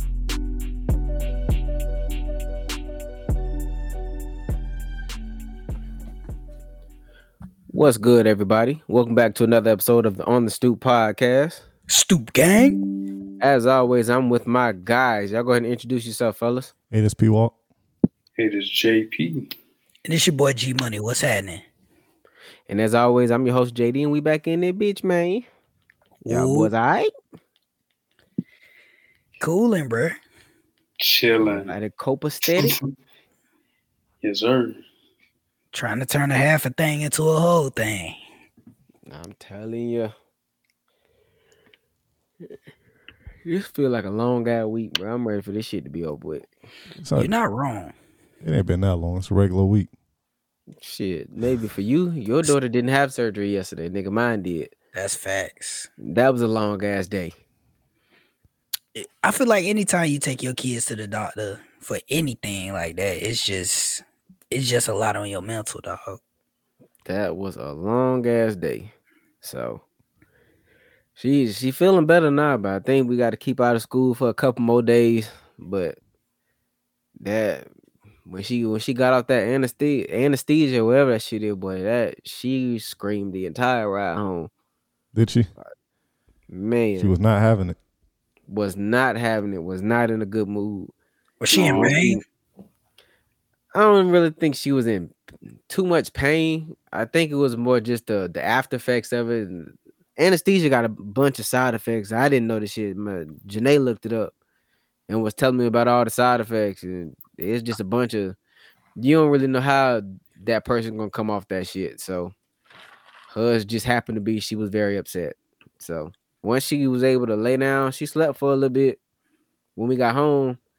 What's good, everybody? Welcome back to another episode of the On the Stoop podcast. Stoop gang. As always, I'm with my guys. Y'all go ahead and introduce yourself, fellas. Hey, this P Walk. It is JP. And it's your boy G Money. What's happening? And as always, I'm your host, JD, and we back in there, bitch, man. Y'all Ooh. boys, all right? Coolin', bruh. Chilling. Like a copacetic. Yes, sir. Trying to turn a half a thing into a whole thing. I'm telling you. This feel like a long ass week, bro. I'm ready for this shit to be over with. Uh, So You're not wrong. it ain't been that long. It's a regular week. Shit, maybe for you, your daughter didn't have surgery yesterday, nigga. Mine did. That's facts. That was a long ass day. It- I feel like anytime you take your kids to the doctor for anything like that, it's just it's just a lot on your mental, dog. That was a long ass day. So she she feeling better now, but I think we got to keep out of school for a couple more days. But that when she when she got off that anesthesia anesthesia whatever that shit is, boy, that she screamed the entire ride home. Did she? Man, She was not having it. was not having it. Was not in a good mood. Was she in Aw. pain? I don't really think she was in too much pain. I think it was more just the the after effects of it. and Anesthesia got a bunch of side effects. I didn't know this shit. My Janae looked it up and was telling me about all the side effects, and it's just a bunch of. You don't really know how that person gonna come off that shit. So, hers just happened to be she was very upset. So once she was able to lay down, she slept for a little bit. When we got home,